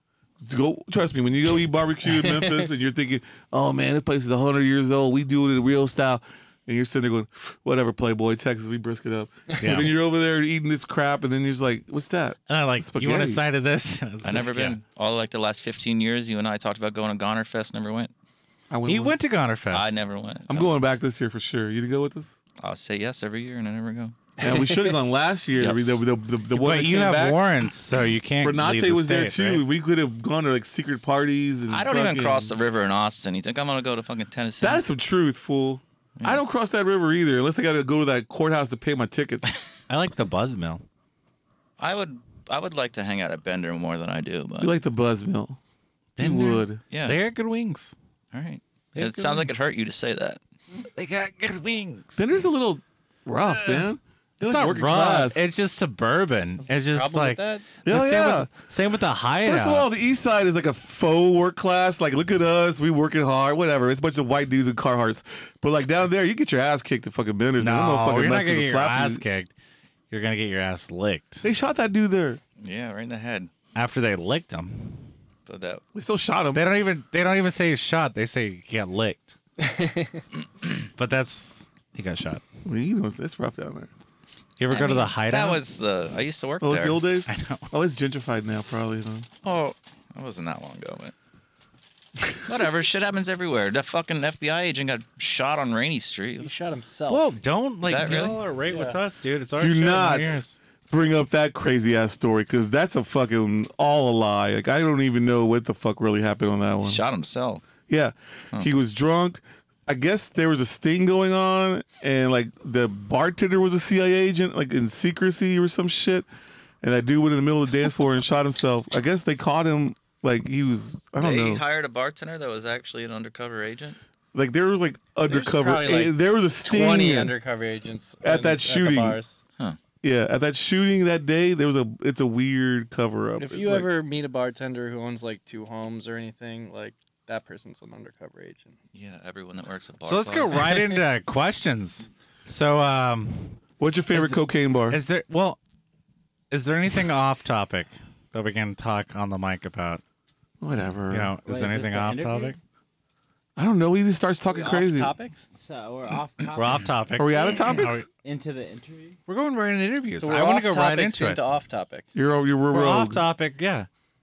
Go trust me when you go eat barbecue in Memphis and you're thinking, "Oh man, this place is 100 years old. We do it in real style." And you're sitting there going, "Whatever, Playboy, Texas, we brisket up." Yeah. And then you're over there eating this crap, and then you're just like, "What's that?" and I like you want a spaghetti. side of this? And it's I've never like, yeah. been. All like the last 15 years, you and I talked about going to Goner Fest. Never went. I went He once. went to Goner Fest. I never went. I'm No. going back this year for sure. You to go with us? I'll say yes every year, and I never go. Yeah, we should have gone last year. I mean, the, Yes. the, the, the one But that you came have back, warrants, so you can't. leave Renate the was there state, too. right? We could have gone to like secret parties and. I don't even Mm. fucking- cross the river in Austin. You think I'm gonna go to fucking Tennessee? That is some truth, fool. I don't cross that river either, unless I got to go to that courthouse to pay my tickets. I like the buzz mill. I would. I would like to hang out at Bender more than I do, but you like the buzz mill? You Been there. would. yeah. They got good wings. All right. They have It good sounds like it wings. hurt you to say that. They got good wings. Bender's a little rough, man. They're like It's not rough. working class. It's just suburban. It's just Problem like with that? Hell same, yeah. with, same with the hideout. First of all, the East Side is like a faux work class. Like, look at us, we working hard, whatever. It's a bunch of white dudes in Carhartts. But like down there, you get your ass kicked at fucking Bender's. no, man. Them motherfucking you're not Mexicans gonna get your slap you. ass kicked. You're gonna get your ass licked They shot that dude there. Yeah, right in the head. after they licked him. But that They still shot him. They don't even they don't even say shot. They say he got licked. but that's he got shot. I mean, you know, that's rough down there. You ever I go to mean, the hideout? That was the I used to work Oh, there. it's the old days. I know. Oh, it's gentrified now, probably. You know. Oh, that wasn't that long ago, but whatever. Shit happens everywhere. That fucking FBI agent got shot on Rainy He Street. shot himself. Whoa! Don't like that really? y'all are right with Yeah. us, dude. It's our Do shit in our not ears. bring up that crazy ass story because that's a fucking all a lie. Like I don't even know what the fuck really happened on that one. Shot himself. Yeah, he was drunk. I guess there was a sting going on, and like the bartender was a CIA agent, like in secrecy or some shit. And that dude went in the middle of the dance floor and shot himself. I guess they caught him. Like he was, I don't They know. hired a bartender that was actually an undercover agent. like there was like undercover. Eh, probably, like, there was a sting. Twenty undercover agents At in- that the shooting. bars. Yeah, at that shooting that day, there was a. It's a weird cover up. If you ever meet a bartender who owns like two homes or anything, like that person's an undercover agent. Yeah, everyone that works at bar. So let's go clubs. right into questions. So um, what's your favorite cocaine bar? is there well, is there anything off topic that we can talk on the mic about? Whatever. You know, Wait, is there is this anything the off interview? topic? I don't know. He just starts talking crazy. Off topics. So we're off. Topic. We're off topic. Are we out of Are we- topics? into the interview. We're going right into interviews. So we're I want off to go right topics into it. into off topic. You're you're, We're off rogue. topic, yeah.